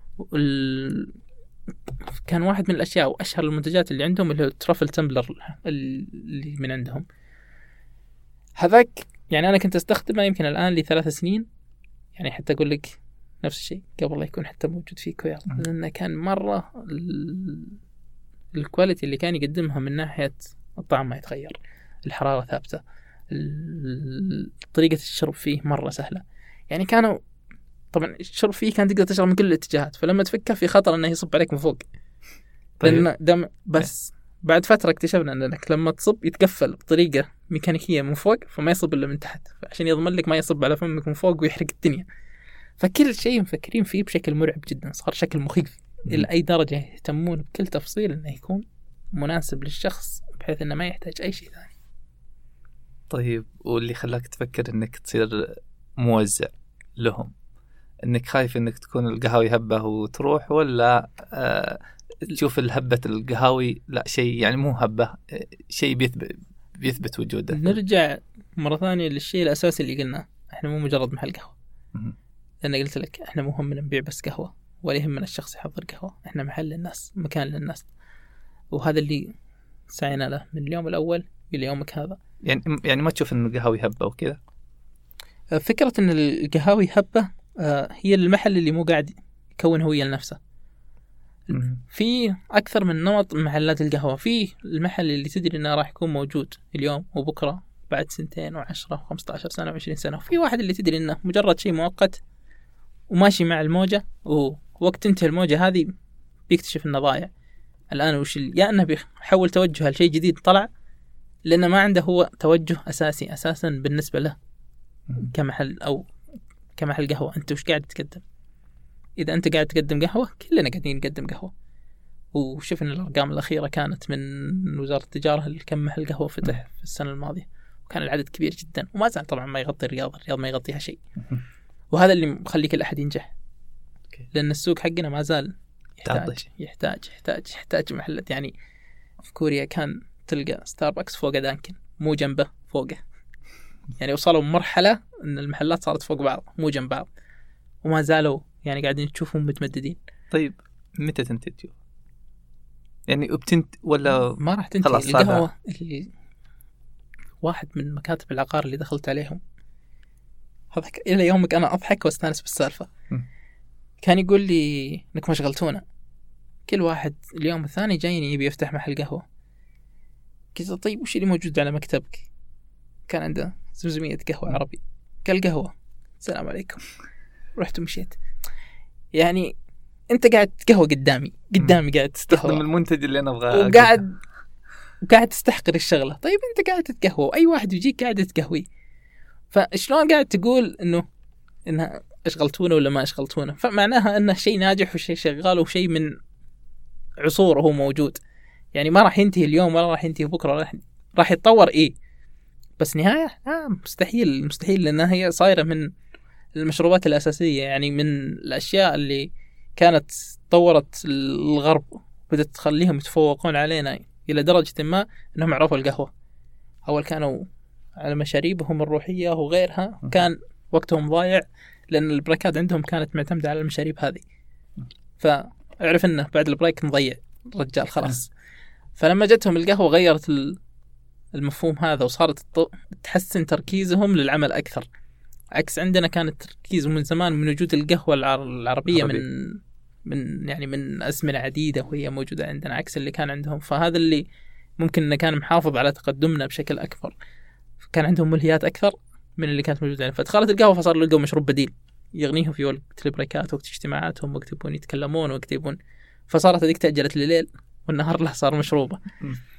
وال... كان واحد من الأشياء واشهر المنتجات اللي عندهم اللي هو الترافل تمبلر اللي من عندهم. هذاك يعني أنا كنت أستخدمه يمكن الآن لي ثلاث سنين. يعني حتى أقول لك نفس الشيء قبل لا يكون حتى موجود في كويت. مم. لأنه كان مرة ال... الكواليتي اللي كان يقدمها من ناحية الطعم ما يتغير. الحرارة ثابتة. طريقة الشرب فيه مرة سهلة. يعني كانوا طبعا الشرب فيه كان تقدر تشرب من كل الاتجاهات فلما تفكه في خطر إنه يصب عليك من فوق. طيب. لأن دم بس بعد فترة اكتشفنا إنك لما تصب يتقفل بطريقة ميكانيكية من فوق فما يصب إلا من تحت. عشان يضمن لك ما يصب على فمك من فوق ويحرق الدنيا. فكل شيء مفكرين فيه بشكل مرعب جدا صار شكل مخيف. إلى أي درجة يهتمون بكل تفصيل إنه يكون مناسب للشخص بحيث إنه ما يحتاج أي شيء ثاني. طيب واللي خلاك تفكر إنك تصير موزع لهم؟ إنك خايف إنك تكون القهاوي هبة وتروح ولا آه تشوف الهبه القهاوي لا شيء يعني مو هبة آه، شيء بيثبت بيثبت وجوده نرجع مرة ثانية للشيء الأساسي اللي قلناه إحنا مو مجرد محل قهوة. مهم. لأن قلت لك إحنا مو همنا نبيع بس قهوة ولا يهمنا الشخص يحضر قهوة إحنا محل للناس مكان للناس. وهذا اللي سعينا له من اليوم الأول إلى يومك هذا. يعني يعني ما تشوف إنه القهاوي هبة وكذا؟ فكرة إن القهاوي هبة آه، هي المحل اللي مو قاعد يكون هوية لنفسه. في أكثر من نمط محلات القهوة. في المحل اللي تدري إنه راح يكون موجود اليوم وبكرة بعد سنتين وعشرة وخمسة عشر سنة وعشرين سنة. وفي واحد اللي تدري إنه مجرد شيء مؤقت وماشي مع الموجة ووقت تنتهي الموجة هذه بيكتشف إنه ضايع. الآن وش يا إنه بيحول توجهه لشيء جديد طلع لأنه ما عنده هو توجه أساسي أساسا بالنسبة له. كمحل أو كمحل قهوة. أنت وش قاعد تقدم؟ إذا أنت قاعد تقدم قهوة كلنا قاعدين نقدم قهوة. وشفنا الأرقام الأخيرة كانت من وزارة التجارة اللي كم محل قهوة فتح في السنة الماضية. وكان العدد كبير جدا. وما زال طبعا ما يغطي الرياض الرياض ما يغطيها شيء. وهذا اللي مخلي كل أحد ينجح. لأن السوق حقنا ما زال يحتاج شيء. يحتاج يحتاج يحتاج محلات. يعني في كوريا كان تلقى ستاربكس فوق دانكن مو جنبه فوقه. يعني وصلوا مرحلة إن المحلات صارت فوق بعض مو جنب بعض. وما زالوا يعني قاعدين تشوفهم متمددين. طيب متى تنتج؟ يعني بتنت ولا ما راح تنتهي خلاص القهوة اللي واحد من مكاتب العقار اللي دخلت عليهم. أضحك إلى يومك أنا أضحك وأستأنس بالسالفة. كان يقول لي إنكم أشغلتونا. كل واحد اليوم الثاني جايني يبي يفتح محل قهوة. قلت له طيب وش اللي موجود على مكتبك؟ كان عنده زمزمية قهوة عربي. قال قهوة السلام عليكم. رحت ومشيت. يعني انت قاعد قهوة قدامي. قدامي قاعد تستخدم المنتج اللي أنا أبغاه. وقاعد وقاعد تستحقر الشغلة. طيب انت قاعد تتقهوى واي واحد يجيك قاعد تقهوي. فشلون قاعد تقول إنه إنها أشغلتونا ولا ما أشغلتونا؟ فمعناها إنه شيء ناجح وشيء شغال وشيء من عصور وهو موجود. يعني ما راح ينتهي اليوم ولا راح ينتهي بكرة راح راح يتطور إيه. بس نهاية آه مستحيل مستحيل لانها هي صايرة من المشروبات الأساسية يعني من الأشياء اللي كانت طورت الغرب بدأت تخليهم يتفوقون علينا إلى درجة ما أنهم عرفوا القهوة. أول كانوا على مشاريبهم الروحية وغيرها كان وقتهم ضايع لأن البريكات عندهم كانت معتمدة على المشاريب هذه. فاعرف أنه بعد البريك مضيع الرجال خلاص. فلما جتهم القهوة غيرت ال- المفهوم هذا وصارت تحسن تركيزهم للعمل أكثر. عكس عندنا كان التركيز من زمان من وجود القهوة العر- العربية عربي. من من يعني من أزمنة عديدة وهي موجودة عندنا عكس اللي كان عندهم. فهذا اللي ممكن إنه كان محافظ على تقدمنا بشكل أكبر. كان عندهم ملهيات أكثر من اللي كانت موجودة عندنا. فدخلت القهوة فصار لقوا مشروب بديل. يغنيهم في وقت البريكات وقت اجتماعاتهم وقت يبون يتكلمون وقت يبون. فصارت هذيك تأجلت لليل. والنهار له صار مشروبه.